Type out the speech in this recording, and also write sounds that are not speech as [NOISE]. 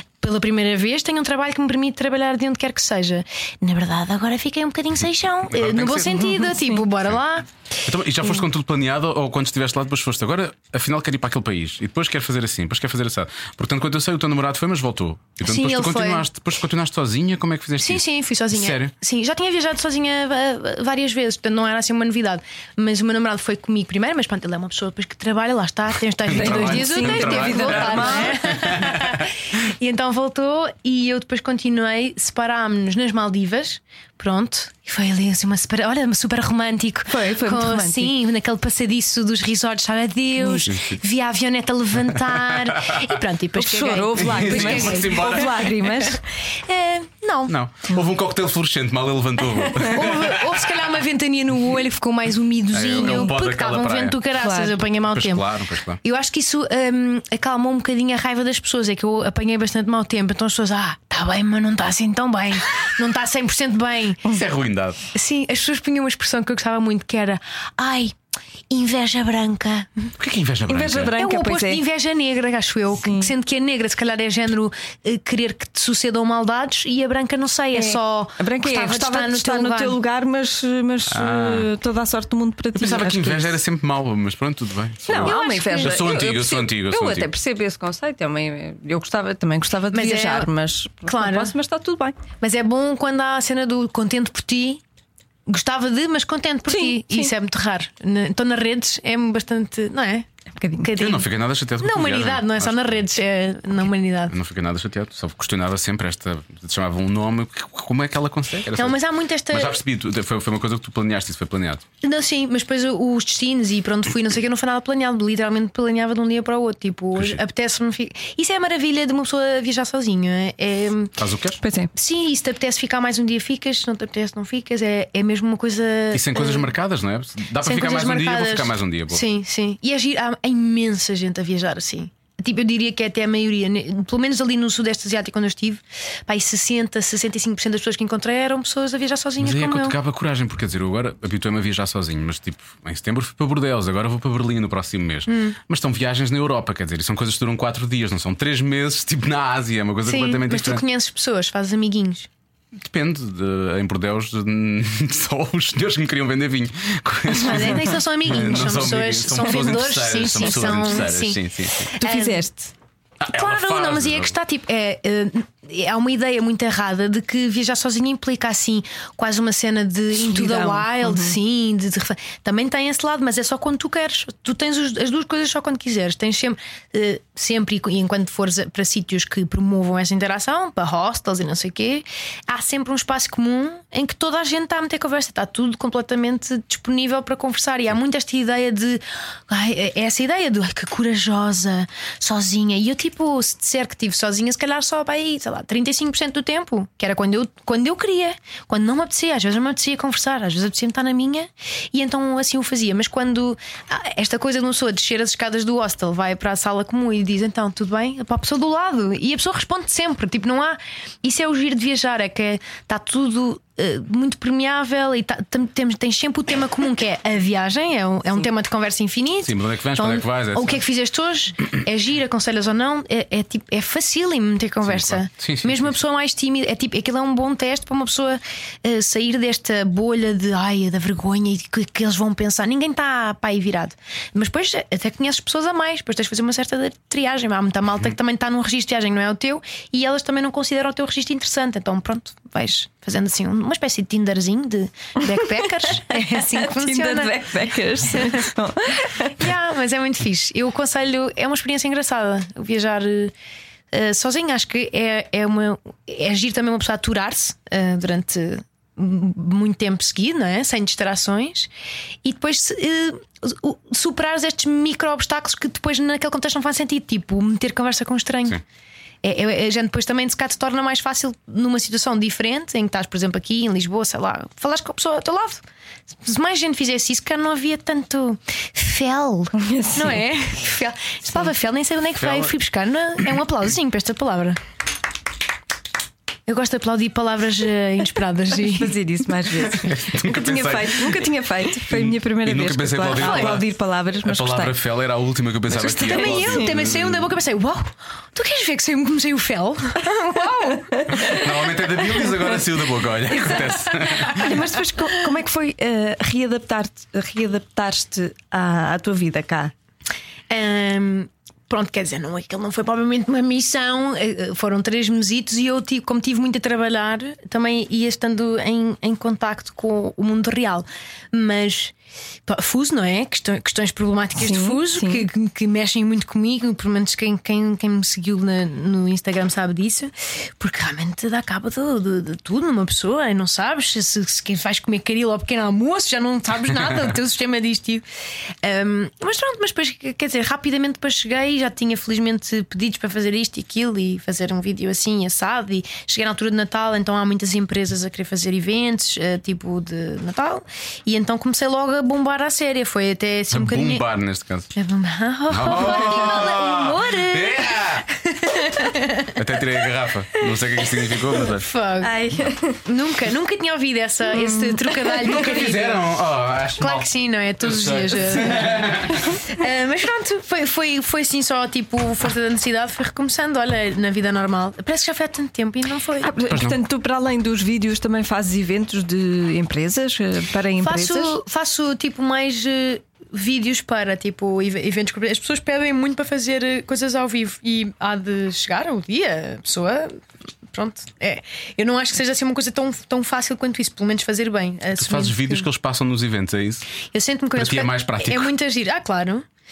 Pela primeira vez tenho um trabalho que me permite trabalhar de onde quer que seja. Na verdade, agora fiquei um bocadinho sem chão. Eh, tem No que bom ser. [LAUGHS] sentido, tipo, bora lá. Então, e já foste com tudo planeado ou quando estiveste lá depois foste? Agora, afinal, quero ir para aquele país e depois quero fazer assim, depois quero fazer assim. Portanto, quando eu sei, o teu namorado foi, mas voltou. Então, Sim, depois tu ele foi. continuaste, depois continuaste sozinha, como é que fizeste Sim, isso? sim, fui sozinha. Sério? Sim, já tinha viajado sozinha ah, ah, várias vezes, portanto não era assim uma novidade. Mas o meu namorado foi comigo primeiro, mas pronto, ele é uma pessoa depois que trabalha, lá está, tem os tais 22 trabalho, dias sim, tem úteis, teve trabalho. de voltar, não é? [LAUGHS] E então voltou e eu depois continuei, separámos-nos nas Maldivas, pronto. E foi ali assim uma separa... Olha, super romântico. Foi, foi Com, muito romântico. Sim, naquele passadiço dos resorts, sabe a Deus, vi a [LAUGHS] avioneta levantar e pronto, e depois Houve caguei. choro, houve lágrimas. Sim, sim, sim, bora. Houve lágrimas. [LAUGHS] Eh, não, Não, houve um coquetel fluorescente, mal ele levantou. Houve, houve se calhar uma ventania no olho, ficou mais umidozinho, É, é um pó porque daquela estava um praia. vento do caraças, Claro. apanha mau Pois tempo. claro, pois claro. Eu acho que isso hum, acalmou um bocadinho a raiva das pessoas, é que eu apanhei bastante mau tempo, então as pessoas, ah, está bem, mas não está assim tão bem, não tá está 100% bem. [LAUGHS] Isso é ruindade. Sim, as pessoas punham uma expressão que eu gostava muito, que era, ai, inveja branca. O que é que é inveja branca? Inveja branca. É o pois oposto é. de inveja negra, acho eu. que- Sendo que a negra, se calhar, é género eh, querer que te sucedam maldades e a branca, não sei, é, só. A branca é, gostava de gostava estar no teu lugar. lugar, mas, mas eh, toda a sorte do mundo para ti. Eu pensava que Acho inveja é era sempre mau, mas pronto, tudo bem. Não, Eu há uma acho que- inveja. Eu sou antigo, eu sou percebo- antigo, eu Eu, sou até antigo. percebo esse conceito. é uma- eu gostava, também gostava de Mas é- viajar, mas, Claro. não posso, mas está tudo bem. Mas é bom quando há a cena do contente por ti. Gostava de, mas contente por Sim, ti. sim. Isso é muito raro. Na- Então nas redes é bastante. Não é? É um bocadinho. Cadinho. Eu não fiquei nada chateado com Na a viagem. humanidade, não é só Acho- nas redes, é na humanidade. Não fiquei nada chateado, só questionava sempre esta. Chamava um nome, que- como é que ela consegue? Era Não, só- mas há muito esta. Mas já percebi, tu- foi, foi uma coisa que tu planeaste, isso foi planeado. Não, sim, mas depois o- os destinos e para onde fui, não sei o que, não foi nada planeado. Literalmente planeava de um dia para o outro. Tipo, hoje giro. apetece-me. fi- Isso é a maravilha de uma pessoa viajar sozinha. É, Faz o que queres? Pois é. sim, e se te apetece ficar mais um dia, ficas. Se não te apetece, não ficas. É, é mesmo uma coisa. E sem coisas eh, marcadas, não é? Dá para Sem ficar mais coisas um dia, vou marcadas. ficar mais um dia. Boa. Sim, sim. E é giro, há imensa gente a viajar assim. Tipo, eu diria que é até a maioria, né? pelo menos ali no Sudeste Asiático, quando eu estive, pá, aí 60, 65% das pessoas que encontrei eram pessoas a viajar sozinhas Mas aí é que como eu eu. tocava coragem, porque quer dizer, eu agora habituei-me a viajar sozinho, mas tipo, em setembro fui para Bordeaux, agora vou para Berlim no próximo mês. Hum. Mas são viagens na Europa, quer dizer, e são coisas que duram 4 dias, não são 3 meses, [LAUGHS] tipo na Ásia, é uma coisa Sim, completamente mas tu diferente. conheces pessoas, fazes amiguinhos. Depende, de- em Bordeaux de- [LAUGHS] só os senhores que me queriam vender vinho. [LAUGHS] Mas é, nem são só amiguinhos, Não são pessoas, amigos, são, pessoas vendedores, sim, interesseiras, sim, são pessoas são. interesseiras, sim, Sim. sim, sim. Tu [LAUGHS] Ah, fizeste. Ah, ela Claro, faz, não, mas aí é [LAUGHS] que está tipo. É, eh, há uma ideia muito errada de que viajar sozinho implica assim, quase uma cena de into the Solidão. wild, sim. de- de refa- também tem esse lado, mas é só quando tu queres. Tu tens os- as duas coisas só quando quiseres. Tens sempre, eh, sempre e enquanto fores a- para sítios que promovam essa interação, para hostels e não sei o quê, há sempre um espaço comum em que toda a gente está a meter conversa, está tudo completamente disponível para conversar. E há muito esta ideia de. ai, é essa ideia de ai, que corajosa, sozinha. E eu, tipo, se disser que estive sozinha, se calhar só para aí, sei lá, 35% do tempo, que era quando eu, quando eu queria, quando não me apetecia. Às vezes não me apetecia conversar, às vezes apetecia-me estar na minha, e então assim o fazia. Mas quando ah, esta coisa de uma pessoa descer as escadas do hostel, vai para a sala comum e diz então, tudo bem, para a pessoa do lado, e a pessoa responde sempre. Tipo, não há. Isso é o giro de viajar, é que está tudo. eh, muito permeável e tá, tam- temos, tens sempre o tema comum que é a viagem, é um, é um tema de conversa infinito. Sim, mas onde é que vens, Então, quando é que vais, ou o que é que fizeste hoje? É giro, aconselhas ou não? É, é, tipo, é facílimo meter conversa. claro. Sim, sim, Mesmo sim, a sim. pessoa mais tímida, é tipo, aquilo é um bom teste para uma pessoa eh, sair desta bolha de ai, é da vergonha e que, que eles vão pensar. Ninguém está para aí virado. Mas depois eh, até conheces pessoas a mais, depois tens de fazer uma certa triagem. Há muita malta Uhum. que também está num registro de viagem, que não é o teu, e elas também não consideram o teu registro interessante. Então pronto, vais fazendo assim uma espécie de Tinderzinho de backpackers. [LAUGHS] é assim que funciona. Tinder de [LAUGHS] backpackers. [LAUGHS] Yeah, mas é muito fixe. Eu aconselho, é uma experiência engraçada o viajar eh, eh, sozinho. Acho que é, é, uma, é agir também uma pessoa a aturar-se eh, durante m- muito tempo seguido, não é? sem distrações, e depois se, eh, o- superares estes micro obstáculos que depois naquele contexto não faz sentido, tipo meter conversa com um estranho. Sim. é, é- a gente depois também se calhar se torna mais fácil numa situação diferente, em que estás, por exemplo, aqui em Lisboa, sei lá, falas com a pessoa ao teu lado. Se mais gente fizesse isso, que não havia tanto fel, assim? não é? [LAUGHS] Fel. Esta palavra fel, nem sei onde é que Fel- veio, fui buscar. Não, é um aplausinho para esta palavra. Eu gosto de aplaudir palavras eh, [LAUGHS] inesperadas e. Fazer isso mais vezes. nunca, tinha pensei. feito, nunca tinha feito. Foi a minha primeira E nunca vez que pensei em eu aplaudir palavras. aplaudir palavras, A mas palavra gostei. fel era a última que eu pensava que ia Também aplaudir. eu, também saiu da boca, pensei, uau, tu queres ver que saiu como saiu o fel? Normalmente é da Billis, agora saiu da boca. [LAUGHS] Olha, acontece. Olha, mas depois co- como é que foi eh, readaptar-te readaptaste à, à tua vida cá? Ahm, pronto, quer dizer, não, é, aquilo não foi propriamente uma missão, eh, eh, foram três mesitos e eu, tive, como tive muito a trabalhar, também ia estando em, em contacto com o mundo real. Mas pá, fuso, não é? Questões, questões problemáticas de Sim, fuso sim. que, que- que mexem muito comigo, pelo menos quem, quem, quem me seguiu na- no Instagram sabe disso, porque realmente dá cabo de, de- de tudo numa pessoa e não sabes se, se, se quem vais comer caril ao pequeno almoço já não sabes nada do teu sistema digestivo. Ahm, mas pronto, mas depois, quer dizer, rapidamente depois cheguei e já tinha felizmente pedidos para fazer isto e aquilo e fazer um vídeo assim assado. E cheguei na altura de Natal, então há muitas empresas a querer fazer eventos eh, tipo de Natal e então comecei logo a bombar à séria. Foi até assim um bocadinho. Bombar, neste caso. A bombar. Oh! Humor! Ah, Yeah! é. [LAUGHS] Até tirei a garrafa. Não sei o que é que isto significou, mas olha. Fogo. Ai, Nunca, nunca tinha ouvido essa, esse trocadilho. Nunca querido. fizeram? Oh, acho Claro mal. que sim, não é? Todos os Eu dias. sei. [LAUGHS] Ah, mas pronto, foi, foi, foi assim só tipo força da necessidade, foi recomeçando, olha, na vida normal. Parece que já foi há tanto tempo e não foi. Ah, portanto, tu para além dos vídeos também fazes eventos de empresas eh, para empresas? faço, faço tipo mais eh, vídeos para tipo eve- eventos. corporativos. As pessoas pedem muito para fazer eh, coisas ao vivo e há de chegar o dia, a pessoa. Pronto, é. Eu não acho que seja assim uma coisa tão, tão fácil quanto isso, pelo menos fazer bem. Tu fazes vídeos que eles passam nos eventos, é isso? Eu sinto-me com Para esse ti é aspecto- mais prático. É muito agir. Ah, claro.